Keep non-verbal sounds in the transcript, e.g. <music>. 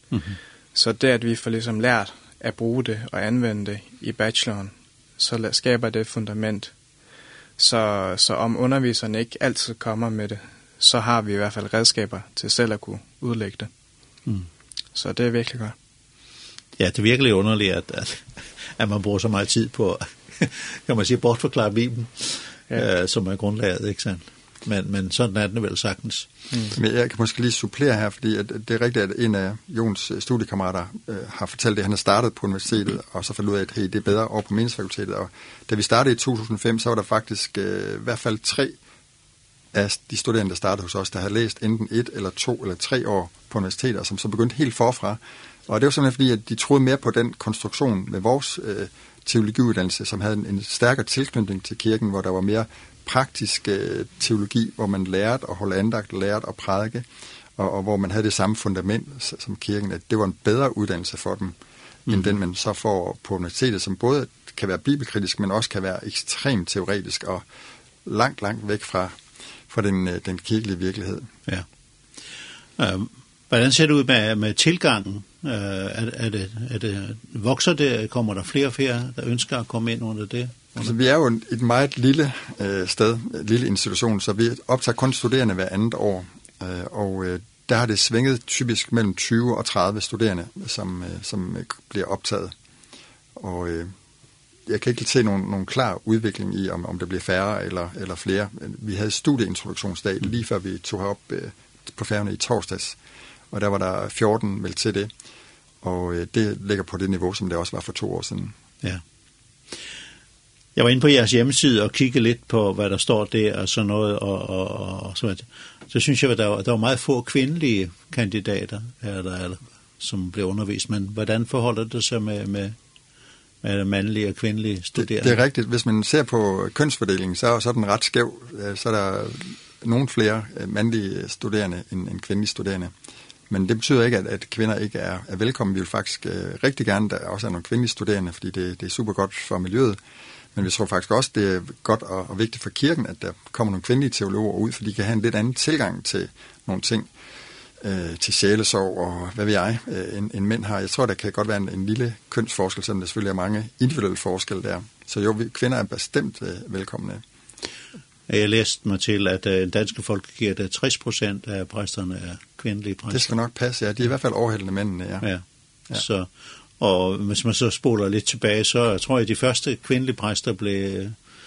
Mm -hmm. Så det, at vi får ligesom lært at bruge det og anvende det i bacheloren, så skaber det fundament. Så, så om underviseren ikke altid kommer med det, så har vi i hvert fald redskaber til selv at kunne udlægge det. Mm. Så det er virkelig godt. Ja, det er virkelig underligt, at, at, at man bruger så meget tid på, <laughs> kan man sige, bortforklare Bibelen, ja. øh, som er grundlaget, ikke sandt? men, men sådan er det vel sagtens. Mm. Men jeg kan måske lige supplere her, fordi at det er rigtigt, at en af Jons studiekammerater øh, har fortalt, det, han har startet på universitetet, og så fandt ud af, at hey, det er bedre over på meningsfakultetet. Og da vi startede i 2005, så var der faktisk øh, i hvert fald tre af de studerende, der startede hos os, der havde læst enten et eller to eller tre år på universitetet, som så begyndte helt forfra. Og det var simpelthen fordi, at de troede mere på den konstruktion med vores øh, teologiuddannelse, som havde en, en stærkere tilknytning til kirken, hvor der var mere praktisk øh, teologi, hvor man lærte at holde andagt, lærte at prædike, og, og hvor man havde det samme fundament som kirken, at det var en bedre uddannelse for dem, mm. end den man så får på universitetet, som både kan være bibelkritisk, men også kan være ekstremt teoretisk og langt, langt væk fra, fra den, øh, den kirkelige virkelighed. Ja. Ehm hvordan ser det ud med, med tilgangen? Uh, er, er det, er det, vokser det? Kommer der flere og flere, der ønsker at komme ind under det? Altså, vi er jo et meget lille øh, sted, lille institution, så vi optager kun studerende hver andet år. Øh, og øh, der har det svinget typisk mellem 20 og 30 studerende, som, øh, som bliver optaget. Og øh, jeg kan ikke se nogen, nogen klar udvikling i, om, om det bliver færre eller, eller flere. Vi havde studieintroduktionsdag lige før vi tog herop øh, på færgerne i torsdags, og der var der 14 meldt til det. Og øh, det ligger på det niveau, som det også var for to år siden. Ja. Jeg var inde på jeres hjemmeside og kiggede lidt på, hvad der står der og sådan noget, og, og, og, og så, så synes jeg, at der var, der var meget få kvindelige kandidater, eller, eller, som blev undervist, men hvordan forholder det sig med, med, med mandlige og kvindelige studerende? Det, det er rigtigt. Hvis man ser på kønsfordelingen, så, så er den ret skæv. Så er der nogen flere mandlige studerende end, end kvindelige studerende. Men det betyder ikke, at, at kvinder ikke er, er velkommen. Vi vil faktisk øh, rigtig gerne, der også er nogle kvindelige studerende, fordi det, det er super godt for miljøet. Men vi tror faktisk også, det er godt og, og vigtigt for kirken, at der kommer nogle kvindelige teologer ud, for de kan have en lidt anden tilgang til nogle ting, øh, til sjælesorg og hvad ved jeg, øh, en, en mænd har. Jeg tror, der kan godt være en, en lille kønsforskel, selvom der selvfølgelig er mange individuelle forskelle der. Så jo, vi, kvinder er bestemt øh, velkomne. Jeg læste mig til, at den danske det 60 procent af præsterne er kvindelige præster. Det skal nok passe, ja. De er i hvert fald overhældende mændene, ja. ja. ja. Så, Og hvis man så spoler lidt tilbage, så jeg tror jeg, at de første kvindelige præster blev